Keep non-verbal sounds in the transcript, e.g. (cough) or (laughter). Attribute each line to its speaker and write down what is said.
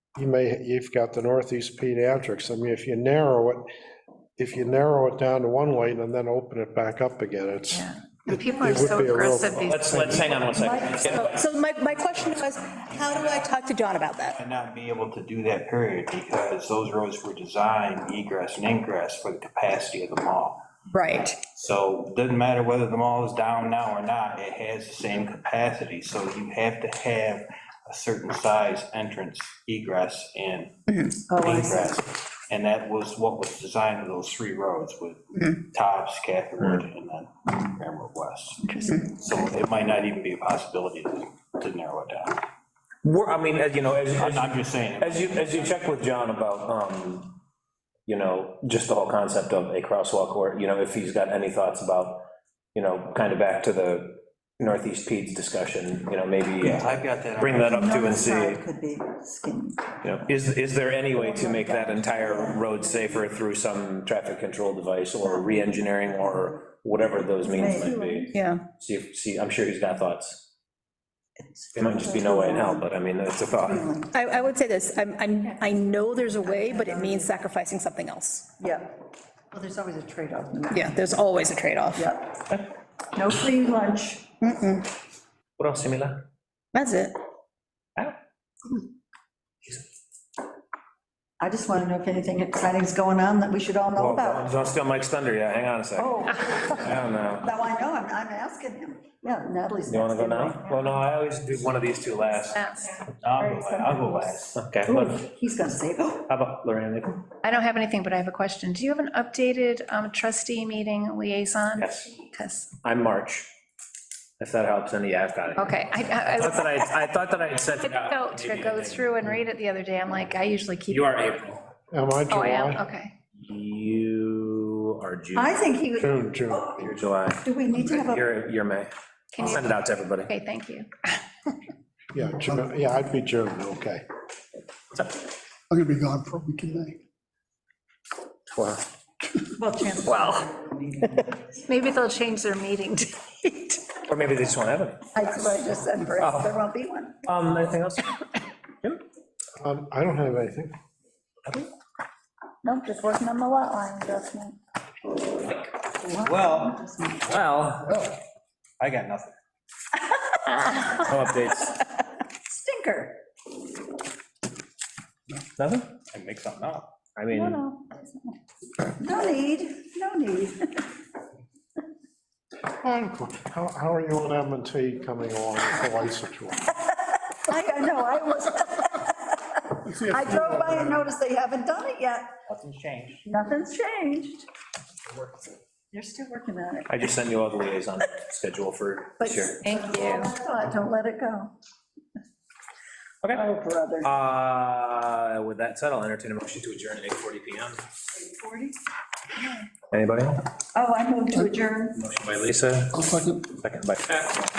Speaker 1: you may, you've got the northeast pediatrics, I mean, if you narrow it, if you narrow it down to one lane and then open it back up again, it's,
Speaker 2: And people
Speaker 1: It
Speaker 2: are
Speaker 1: would
Speaker 2: so
Speaker 1: be a real
Speaker 2: aggressive these
Speaker 3: Let's, let's hang on one second. Let's get
Speaker 4: So
Speaker 3: back
Speaker 4: so my, my question was, how do I talk to John about that?
Speaker 5: and not be able to do that period because those roads were designed egress and ingress for the capacity of the mall.
Speaker 4: Right,
Speaker 5: So doesn't matter whether the mall is down now or not, it has the same capacity. So you have to have a certain size entrance egress and ingress. And that was what was designed of those three roads with Tops, Catherwood, and then Grand Road West. So it might not even be a possibility to to narrow it down.
Speaker 3: We're, I mean, as you know, as,
Speaker 5: I'm I'm just saying.
Speaker 3: as you, as you check with John about, um, you know, just the whole concept of a crosswalk, or, you know, if he's got any thoughts about, you know, kind of back to the Northeast Peds discussion, you know, maybe uh,
Speaker 5: I've got that.
Speaker 3: bring that up too and see.
Speaker 6: Side Could be skinny.
Speaker 3: You know, Is, is there any way to make that entire road safer through some traffic control device or re-engineering or whatever those means might be?
Speaker 4: yeah.
Speaker 3: See, if- see, I'm sure he's got thoughts. It might just be no way in hell, but I mean, it's a thought.
Speaker 4: I, I would say this, I'm, I'm, I know there's a way, but it means sacrificing something else.
Speaker 6: Yeah. Well, there's always a trade-off.
Speaker 4: Yeah, there's always a trade-off.
Speaker 6: Yeah. No free lunch.
Speaker 3: What else, Emila?
Speaker 4: That's it.
Speaker 6: I just want to know if anything exciting is going on that we should all know
Speaker 3: Well,
Speaker 6: about.
Speaker 3: Oh, don't steal Mike's thunder yet, hang on a second.
Speaker 6: Oh,
Speaker 3: I don't know.
Speaker 6: now I know, I'm, I'm asking him. Yeah, Natalie's.
Speaker 3: You wanna go
Speaker 6: asking me.
Speaker 3: now? Well, no, I always do one of these two last.
Speaker 5: I'll go- I'll go last.
Speaker 3: Okay,
Speaker 6: Ooh,
Speaker 3: look,
Speaker 6: He's gonna say, oh,
Speaker 3: how about Lorraine?
Speaker 2: I don't have anything, but I have a question. Do you have an updated um, trustee meeting liaison?
Speaker 3: Yes,
Speaker 2: Because,
Speaker 3: I'm March. If that helps, any, yeah, I've got it.
Speaker 2: okay, I, I- I
Speaker 3: I thought
Speaker 2: was
Speaker 3: that I, I thought that I had said. uh,
Speaker 2: difficult to go through and read it the other day. I'm like, I usually keep.
Speaker 3: You are April.
Speaker 1: am I
Speaker 2: Oh, I am,
Speaker 1: July?
Speaker 2: okay.
Speaker 3: You are June.
Speaker 6: I think he, would-
Speaker 1: June, June.
Speaker 3: You're July.
Speaker 6: do we need to have a,
Speaker 3: You're, you're May.
Speaker 2: Can
Speaker 3: I'll
Speaker 2: you-
Speaker 3: send it out to everybody.
Speaker 2: Okay, thank you.
Speaker 1: Yeah, June, yeah, I'd be June, okay.
Speaker 7: I'm gonna be gone for a week in May.
Speaker 1: Well,
Speaker 6: well, chance.
Speaker 2: Well, maybe they'll change their meeting date.
Speaker 3: Or maybe they just won't have it.
Speaker 6: That's what I just said,
Speaker 3: Oh.
Speaker 6: perhaps there won't be one.
Speaker 3: Um, anything else?
Speaker 1: um, I don't have anything.
Speaker 6: Nope, just working on the lot line adjustment.
Speaker 5: Well,
Speaker 3: Well,
Speaker 5: I got nothing.
Speaker 3: no updates.
Speaker 6: Stinker.
Speaker 3: Nothing?
Speaker 5: I make something up.
Speaker 3: I mean,
Speaker 6: No, no need, no need. (laughs)
Speaker 1: How, how are you on M and T coming along with the license? one?
Speaker 6: I, I know, I was, I drove by and noticed they haven't done it yet.
Speaker 5: Nothing's changed.
Speaker 6: Nothing's changed. You're still working on it.
Speaker 3: I just sent you all the liaison schedule for
Speaker 6: But-
Speaker 3: this year.
Speaker 2: Thank you.
Speaker 6: Don't- Don't let it go.
Speaker 3: Okay.
Speaker 6: Oh, brother.
Speaker 3: Uh, with that said, I'll entertain a motion to adjourn at 8:40 PM.
Speaker 6: 40?
Speaker 3: Anybody?
Speaker 6: Oh, I moved to adjourn.
Speaker 3: Motion by Lisa,
Speaker 7: I'll second.
Speaker 3: second by Pat.